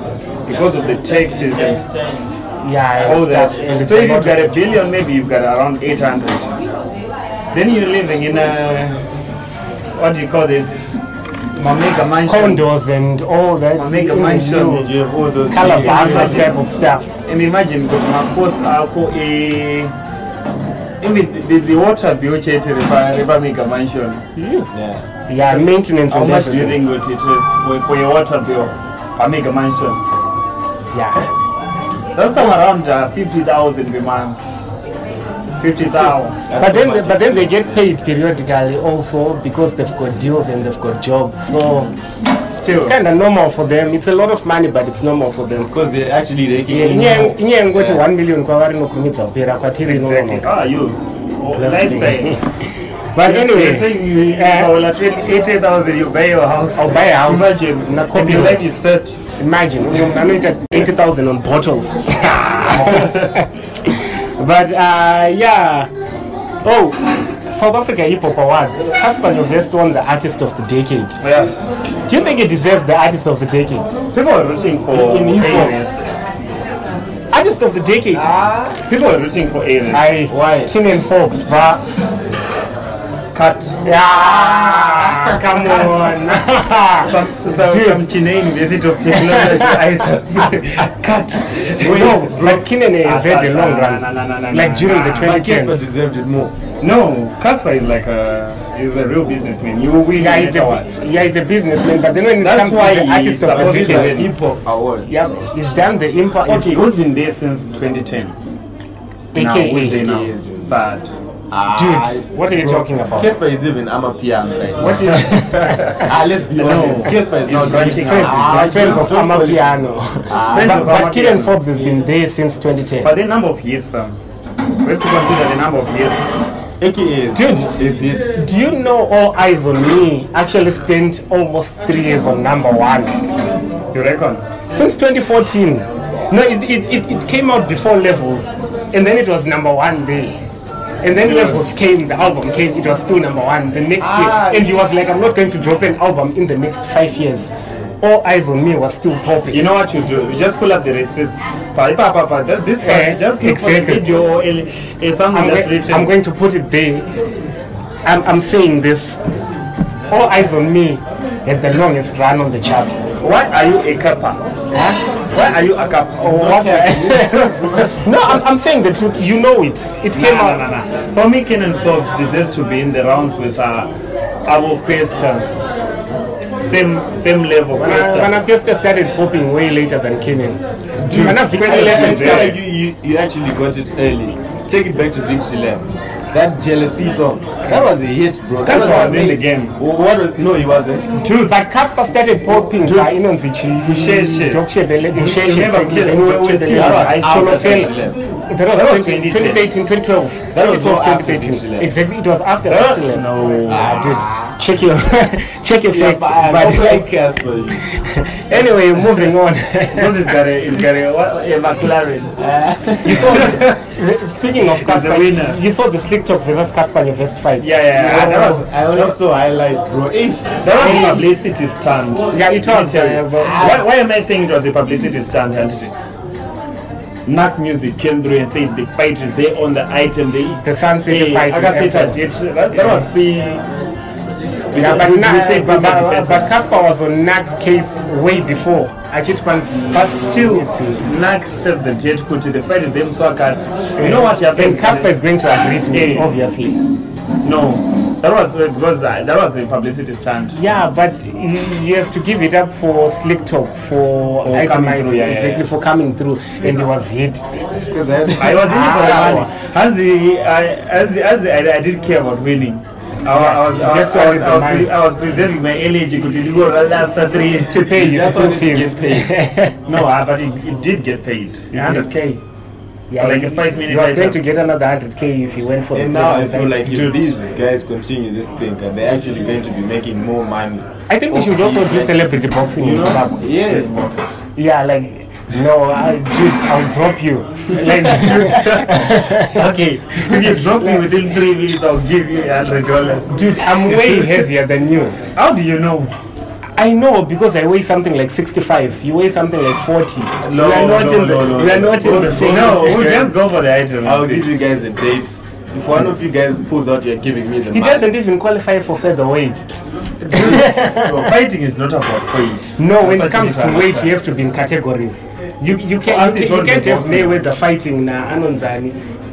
because of the taxes and Yeah, all that. And So if you've got a billion, maybe you've got around 800. Then you're living in a, what do you call this? Mamega mansion. condos and all that. I'll make a in the mansion. news, have all those Calabasas Yeah. type of stuff. And imagine kuti makosi ako e even the, the water bill chete repa- repamega mansion Yeah. Yeah, maintenance how and much do you everything. think that it is for, for your water bill pamega mansion Yeah, that's some around uh, 50000 per month 50000 but then but then they get paid periodically also because they've got deals and they've got jobs. So still it's kind of normal for them. It's a lot of money, but it's normal for them. Because they're actually raking Mm. in. Inye- inye ngoti Yeah. 1 million kwavarinokimidza kupera kwatiri exactly inonoka how are you Oh, lifetime but They say anyway you, you Eh. uh, 80000 you buy your house I'll buy a house. imagine Na and your computer. life is set imagine uyo munhu anoita 80000 on bottles but uh, yeah oh south africa hip hop awards casper novest won the artist of the decade yeah. do you think he deserves the artist of the decade people are rooting for In hip hop. Aries. artist of the decade People are rooting for Aries. i Ah. Why? Kenan Fox, but Cut. yeah, come on. Some, some, Dude. some Chennai University of Technology items. Cut. no, but Kenan Ah, has had a Nah, long nah, run, nah, nah, nah, nah, like nah, during the nah. But Casper 2010s. deserved it more. No, Casper is like a is a real businessman. You will win Yeah, no he's matter what. a, yeah, he's a businessman, but then when it That's comes why to the he artist of the supported decade, it. Hip Hop Awards. Yep, he's done the impact. Okay, who's been there since 2010? Now, who's AKA. there now? AKA. Sad. Ah, Dude, what are you bro, talking about? Casper is even Amapiam right now. What is ah, let's be No. honest. Casper is He's not branching doing- out. Ah, friends, friends of don't call it- Amapiano? Ah. Friends but of but Amapiano. Killian Forbes has been there since 2010. But the number of years, fam. We have to consider the number of years. AKA is, Dude. is hits. Do you know All Eyes on Me actually spent almost three years on number one? You reckon? Since 2014. No, it, it, it, it came out before Levels, and then it was number one there. And then Yeah. Levels came, the album came, it was still number one the next Ah. year. And he was like, I'm not going to drop an album in the next five years. All Eyes on Me was still popping. You know what you do? You just pull up the receipts. Pa, pa, pa, pa. That, this part, Eh, just look for exactly. the video or any- eh, something I'm, that's going- written. I'm going to put it there. I'm, I'm saying this. All Eyes on Me had the longest run on the charts. Why are you a kappa? Why are you Oh, a kappa? What the- no, I'm, I'm saying the truth. You know it. It came Nah, out. nah, nah, nah. For me, Kenan Forbes deserves to be in the rounds with uh, our question. Same same level When I- When question. Anaquesta started popping way later than Kenan. When It's Anaquesta like- it's like started, you, you, you actually got it early. Take it back to Victory Lab. That jealousy song. That was a hit, bro. That Casper was in a hit. the game. Wh- What? was- No, he wasn't. dude, but Casper started popping by Inonzichi, Musheshe. Dokshebele, Musheshe, remember Musheshe? We were- we were still- That Dokshebele, was out of Solofela. Victory Lab. That was That was 20- 2012. 2013, 2012. That was 2012, not after 2013. Victory Lab. Exactly, it was after Huh? Victory Lab. No. Ah, dude, check your check your Yeah, facts. but uh, I But- don't like Casper. you. anyway, moving on. Because he's got a, he's got a, what, a McLaren. you saw the, speaking of Casper, winner. you saw the Slick Talk versus Casper Novest fight. Yeah, yeah, yeah. That was I only saw highlights, bro. Ish. that was a publicity stunt. Yeah, it Let me was, tell yeah, you. but- Why, why am I saying it was a publicity stunt? Antony? Knack Music came through and said the fight is there on the item. They The Sun City Hey, fight. like I said, I did. That, that was being Yeah, but, we na, say but, but, competitor. but Casper was on Nag's case way before. Achitpan's But still, Nax said the jet kuti the fight is them so cut. You know what happened? And Casper is going to agree to it, Yeah. obviously. No, that was uh, because uh, that was a publicity stunt. Yeah, but you, you have to give it up for slick talk, for coming itemizing, through, yeah, yeah, exactly yeah. for coming through, and he was hit. Because I had- I was in it for the Ah. money. Hanzi, I, as as I, I did care about winning. I, wa- I was, I was, Just I was, wanted I was, the pre- money. I was preserving my energy. Could you go last three to Pay his Just school wanted to fees. get paid. No, uh, but it, it did get paid. Hundred k. Yeah, Like he- a five-minute He was item. going to get another 100k if he went for And the now I third feel like if Dude. these guys continue this thing, are they actually going to be making more money? I think we should also do celebrity boxing in Zimbabwe. Yes, but Yeah, like, no, I, dude, I'll drop you. Like, Okay, if you drop me within three minutes, I'll give you hundred dollars. dude, I'm way heavier than you. How do you know? I know because I weigh something like 65. You weigh something like 40. No, we are not no, in the, no, no, we are not in the same. No, we'll just go for the item. I'll and see. give you guys a date. If one of you guys pulls out, you're giving me the He money. doesn't even qualify for featherweight. So fighting is not about weight. No, when it That's comes what to you weight, need you have to be in categories. You you As can you, it can, was you in can't have boxing. Mayweather fighting na Anonzani.